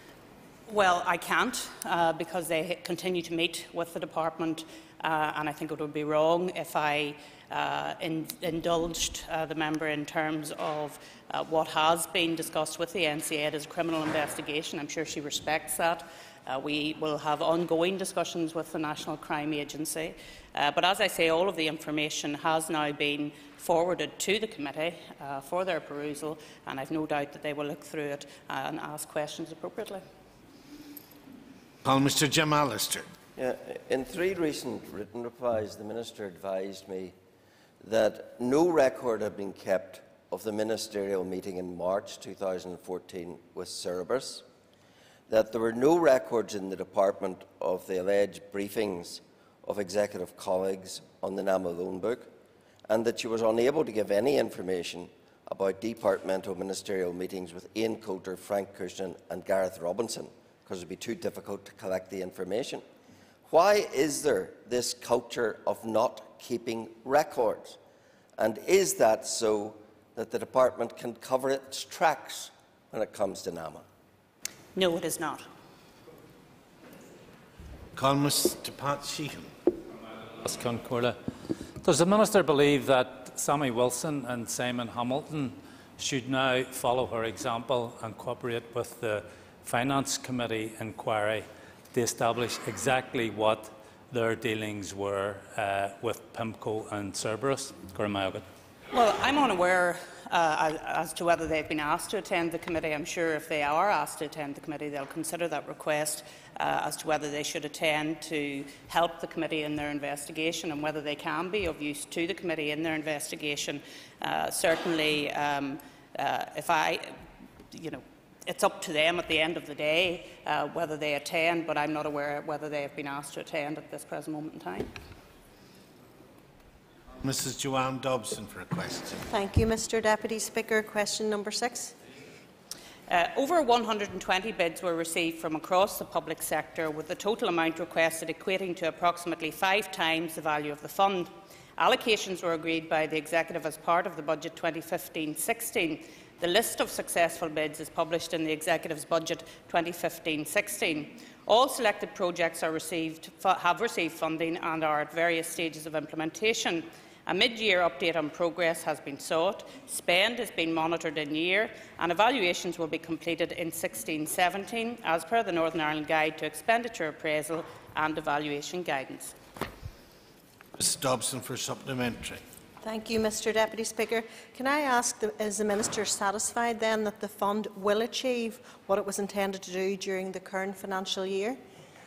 Well, I can't uh, because they continue to meet with the department uh, and I think it would be wrong if I uh, in, indulged uh, the member in terms of uh, what has been discussed with the NCA as a criminal investigation. I'm sure she respects that. Uh, we will have ongoing discussions with the National Crime Agency. Uh, but as I say, all of the information has now been forwarded to the committee uh, for their perusal, and I've no doubt that they will look through it and ask questions appropriately. Call Mr Jim Allister. Yeah, in three recent written replies, the Minister advised me that no record had been kept of the ministerial meeting in March 2014 with Cerberus, that there were no records in the department of the alleged briefings of executive colleagues on the NAMA loan book, and that she was unable to give any information about departmental ministerial meetings with Ian Coulter, Frank Cushnan and Gareth Robinson, because it would be too difficult to collect the information. Why is there this culture of not keeping records? And is that so that the department can cover its tracks when it comes to NAMA? No, it is not. Call Mr Pat Sheehan. Does the Minister believe that Sammy Wilson and Simon Hamilton should now follow her example and cooperate with the Finance Committee inquiry to establish exactly what their dealings were uh, with PIMCO and Cerberus? Well, I'm unaware uh, as to whether they've been asked to attend the committee. I'm sure if they are asked to attend the committee, they'll consider that request uh, as to whether they should attend to help the committee in their investigation and whether they can be of use to the committee in their investigation. Uh, certainly, um, uh, if I, you know, it's up to them at the end of the day uh, whether they attend, but I'm not aware whether they have been asked to attend at this present moment in time. Mrs Jo-Anne Dobson for a question. Thank you, Mr Deputy Speaker. Question number six. Uh, over 120 bids were received from across the public sector, with the total amount requested equating to approximately five times the value of the fund. Allocations were agreed by the Executive as part of the Budget 2015-16. The list of successful bids is published in the Executive's Budget 2015-16. All selected projects received, have received funding and are at various stages of implementation. A mid-year update on progress has been sought, spend has been monitored in year and evaluations will be completed in 16-17 as per the Northern Ireland Guide to Expenditure Appraisal and Evaluation Guidance. Ms Dobson for supplementary. Thank you, Mr Deputy Speaker. Can I ask, the, is the Minister satisfied then that the fund will achieve what it was intended to do during the current financial year?